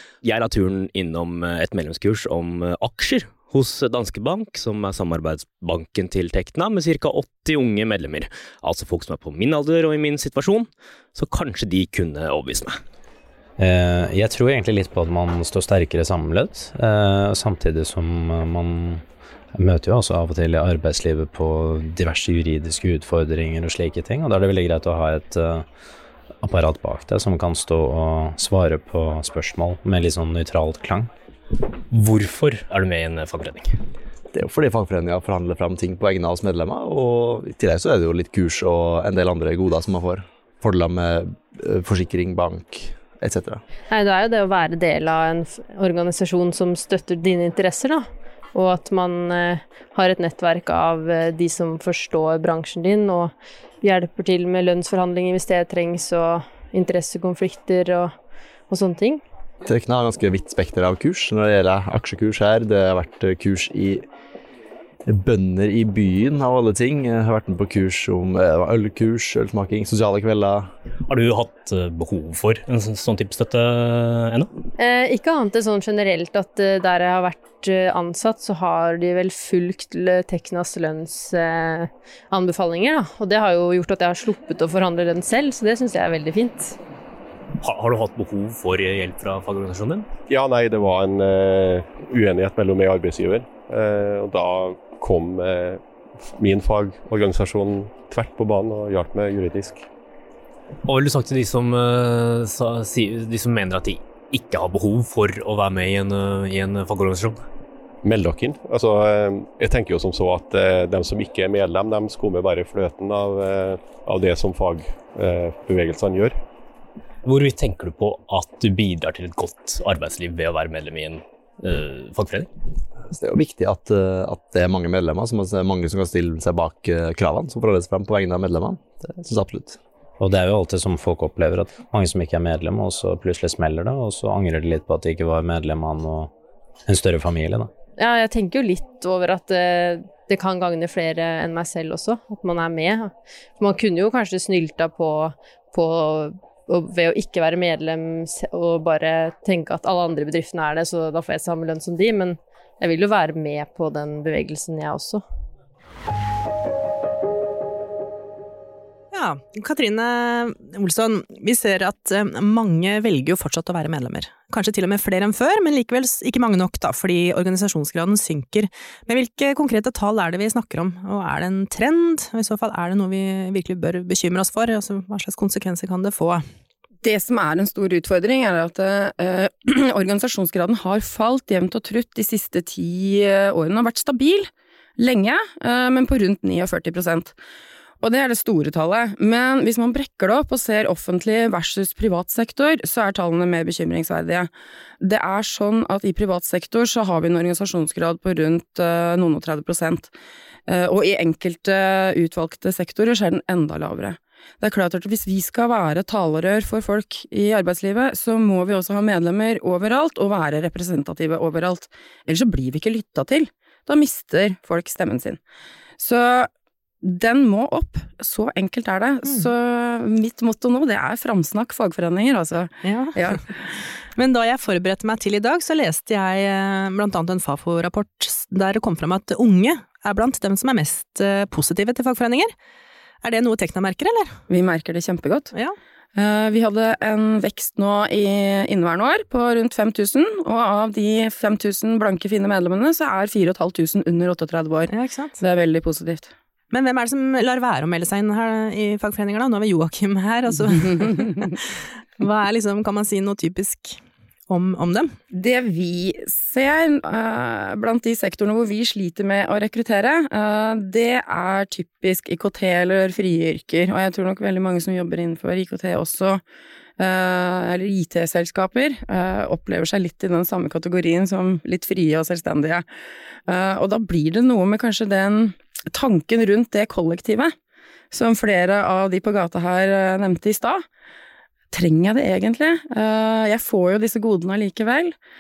Jeg la turen innom eh, et medlemskurs om eh, aksjer hos Danske Bank, som er samarbeidsbanken til Tekna, med ca. 80 unge medlemmer. Altså folk som er på min alder og i min situasjon, så kanskje de kunne overbevise meg. Eh, Jeg tror egentlig litt på at man står sterkere samlet, eh, samtidig som eh, man møter jo også av og til i arbeidslivet på diverse juridiske utfordringer og slike ting, og da er det veldig greit å ha et apparat bak deg som kan stå og svare på spørsmål med litt sånn nøytralt klang. Hvorfor er du med i en fagforening? Det er jo fordi fagforeninga forhandler fram ting på vegne av oss medlemmer, og i tillegg så er det jo litt kurs og en del andre goder som man får. Fordeler med eh, forsikring, bank etc. Nei, det er jo det å være del av en organisasjon som støtter dine interesser, da. Og at man eh, har et nettverk av eh, de som forstår bransjen din, og hjelper til med lønnsforhandlinger hvis det trengs, og interessekonflikter og, og sånne ting. Tekna har ganske vidt spekter av kurs når det gjelder aksjekurs her. Det har vært eh, kurs i bønder i byen, av alle ting. Jeg har vært med på kurs om eh, ølkurs, ølsmaking, sosiale kvelder. Har du hatt eh, behov for en sånn, sånn type støtte ennå? Eh, ikke annet enn sånn generelt at eh, der jeg har vært eh, ansatt, så har de vel fulgt Teknas lønnsanbefalinger, da. Og det har jo gjort at jeg har sluppet å forhandle lønn selv, så det syns jeg er veldig fint. Har, har du hatt behov for hjelp fra fagorganisasjonen din? Ja, nei, det var en uh, uenighet mellom meg og arbeidsgiver. Uh, og da kom uh, min fagorganisasjon tvert på banen og hjalp meg juridisk. Hva vil du sagt til de som, sa, si, de som mener at de ikke har behov for å være med i en, i en fagorganisasjon? Meld dere inn. Altså, jeg tenker jo som så at de som ikke er medlem, de skummer bare fløten av, av det som fagbevegelsene gjør. Hvorvidt tenker du på at du bidrar til et godt arbeidsliv ved å være medlem i en uh, fagforening? Så det er jo viktig at, eh, at det er mange medlemmer, som er mange som kan stille seg bak eh, kravene, som forholdes fram på vegne av medlemmene. Det syns jeg absolutt. Og det er jo alltid som folk opplever, at mange som ikke er medlem, og så plutselig smeller det, og så angrer de litt på at de ikke var medlem av noe, en større familie, da. Ja, jeg tenker jo litt over at det, det kan gagne flere enn meg selv også, at man er med. For man kunne jo kanskje snylta på, på og ved å ikke være medlem og bare tenke at alle andre bedriftene er det, så da får jeg samme lønn som de, men jeg vil jo være med på den bevegelsen, jeg også. Ja, Katrine Olsson, vi ser at eh, mange velger jo fortsatt å være medlemmer. Kanskje til og med flere enn før, men likevel ikke mange nok, da, fordi organisasjonsgraden synker. Men hvilke konkrete tall er det vi snakker om, og er det en trend? Og I så fall er det noe vi virkelig bør bekymre oss for? Altså, hva slags konsekvenser kan det få? Det som er en stor utfordring, er at eh, organisasjonsgraden har falt jevnt og trutt de siste ti eh, årene, og vært stabil lenge, eh, men på rundt 49 Og det er det store tallet. Men hvis man brekker det opp og ser offentlig versus privat sektor, så er tallene mer bekymringsverdige. Det er sånn at i privat sektor så har vi en organisasjonsgrad på rundt eh, noen og 30 prosent. Eh, og i enkelte utvalgte sektorer så er den enda lavere. Det er klart at hvis vi skal være talerør for folk i arbeidslivet, så må vi også ha medlemmer overalt og være representative overalt. Ellers så blir vi ikke lytta til. Da mister folk stemmen sin. Så den må opp. Så enkelt er det. Så mitt motto nå, det er framsnakk fagforeninger, altså. Ja. Ja. Men da jeg forberedte meg til i dag, så leste jeg eh, blant annet en Fafo-rapport der det kom fram at unge er blant dem som er mest eh, positive til fagforeninger. Er det noe Tekna merker, eller? Vi merker det kjempegodt. Ja. Eh, Vi hadde en vekst nå i inneværende år på rundt 5000, og av de 5000 blanke, fine medlemmene, så er 4500 under 38 år. Ja? Det er veldig positivt. Men hvem er det som lar være å melde seg inn her i fagforeninger, da? Nå har vi Joakim her, altså. Hva er liksom, kan man si noe typisk om, om dem? Det vi ser uh, blant de sektorene hvor vi sliter med å rekruttere, uh, det er typisk IKT eller frie yrker. Og jeg tror nok veldig mange som jobber innenfor IKT også, uh, eller IT-selskaper, opplever seg litt i den samme kategorien som litt frie og selvstendige. Og da blir det noe med kanskje den tanken rundt det kollektivet, som flere av de på gata her eh, nevnte i stad. Trenger jeg det egentlig? Eh, Jeg får jo disse godene allikevel.